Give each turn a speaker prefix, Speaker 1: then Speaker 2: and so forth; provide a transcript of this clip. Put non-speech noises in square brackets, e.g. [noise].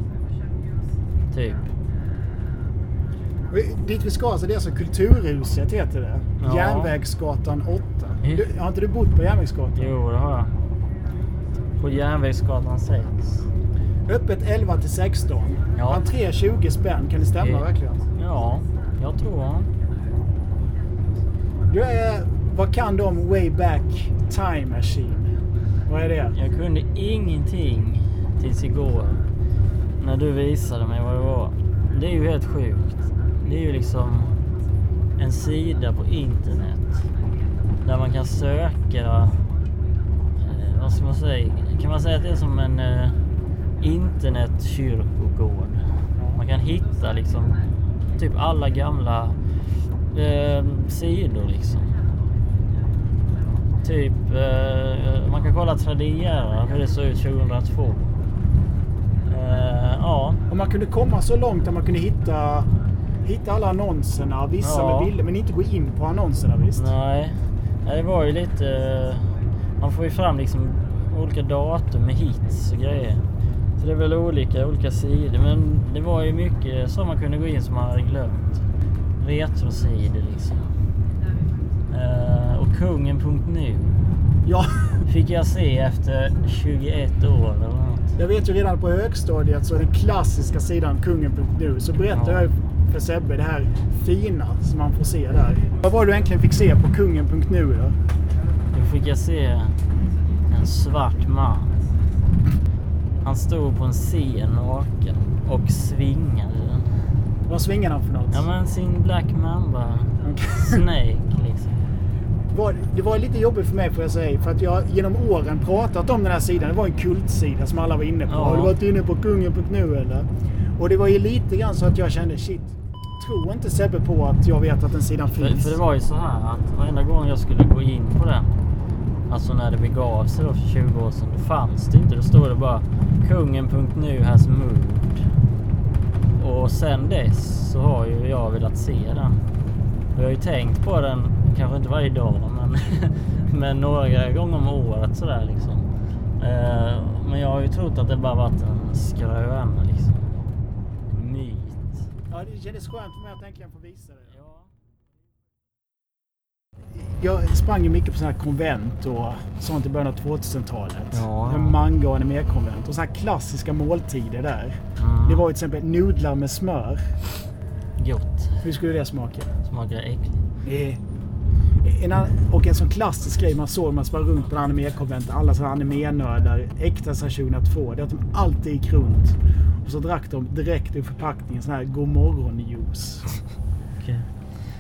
Speaker 1: Typ.
Speaker 2: Dit vi ska alltså, det är alltså Kulturhuset heter det.
Speaker 1: Ja.
Speaker 2: Järnvägsgatan 8.
Speaker 1: Ja.
Speaker 2: Du, har inte du bott på Järnvägsgatan?
Speaker 1: Jo, det har jag. På Järnvägsgatan 6.
Speaker 2: Öppet 11 till 16.
Speaker 1: Ja.
Speaker 2: Entré 20 spänn. Kan det stämma
Speaker 1: Eh.
Speaker 2: verkligen?
Speaker 1: Ja, jag tror han.
Speaker 2: Du är, vad kan du om Way Back Time Machine? Vad är det?
Speaker 1: Jag kunde ingenting tills igår. När du visade mig vad det var. Det är ju helt sjukt. Det är ju liksom en sida på internet. Där man kan söka... Eh, vad ska man säga? Kan man säga att det är som en eh, internetkyrkogård? Man kan hitta liksom typ alla gamla eh, sidor liksom. Typ, eh, man kan kolla Tradera hur det såg ut 2002. Eh, ja,
Speaker 2: Och man kunde komma så långt att man kunde hitta, hitta alla annonserna, vissa
Speaker 1: Ja.
Speaker 2: med bilder, men inte gå in på annonserna visst?
Speaker 1: nej. nej. Det var ju lite... eh, Man får ju fram liksom olika datum med hits och grejer. Så det är väl olika, olika sidor. Men det var ju mycket som man kunde gå in som man hade glömt. Retrosidor liksom. Eh, och kungen.nu
Speaker 2: Ja,
Speaker 1: fick jag se efter 21 år eller något.
Speaker 2: jag vet ju redan på högstadiet så den klassiska sidan kungen.nu så berättar
Speaker 1: Ja.
Speaker 2: jag för Sebbe det här fina som man får se där. Vad var det du äntligen fick se på kungen.nu då?
Speaker 1: fick jag se en svart man. Han stod på en scen naken och svingade den.
Speaker 2: Vad svingar han för något?
Speaker 1: Ja men sin Black Mamba
Speaker 2: Okej.
Speaker 1: Snake.
Speaker 2: Var, det var lite jobbigt för mig får jag säga. För att jag genom åren pratat om den här sidan. Det var en kultsida som alla var inne på.
Speaker 1: Ja.
Speaker 2: Har du varit inne på kungen.nu eller? Och det var ju lite grann så att jag kände shit. Tror inte Sebbe på att jag vet att den sidan
Speaker 1: För,
Speaker 2: finns?
Speaker 1: för det var ju så här att varenda gång jag skulle gå in på den, alltså när det begav sig då för 20 år sedan, då fanns det inte. Då stod det bara kungen.nu has moved. Och sen dess så har ju jag velat se den. Och jag har ju tänkt på den, kanske inte varje dag, men, [laughs] men några gånger om året sådär liksom. Eh, men jag har ju trott att det bara varit en skröna liksom. Myt.
Speaker 2: Ja, det kändes skönt för mig att äntligen få visa det.
Speaker 1: Ja.
Speaker 2: Jag sprang ju mycket på sådana här konvent och sånt i början av 2000-talet.
Speaker 1: Ja.
Speaker 2: Manga och animekonvent och så här klassiska måltider där.
Speaker 1: Mm.
Speaker 2: Det var ju till exempel nudlar med smör.
Speaker 1: Gott.
Speaker 2: Hur skulle det smaka?
Speaker 1: Smakar äckligt.
Speaker 2: En och en sån klassisk grej man såg när man sprang runt på en animekonvent. Alla sådana animenördar. Äkta sedan 2002. Det är att de alltid gick runt. Och så drack de direkt ur förpackningen sån här godmorgon-juice.
Speaker 1: Okej.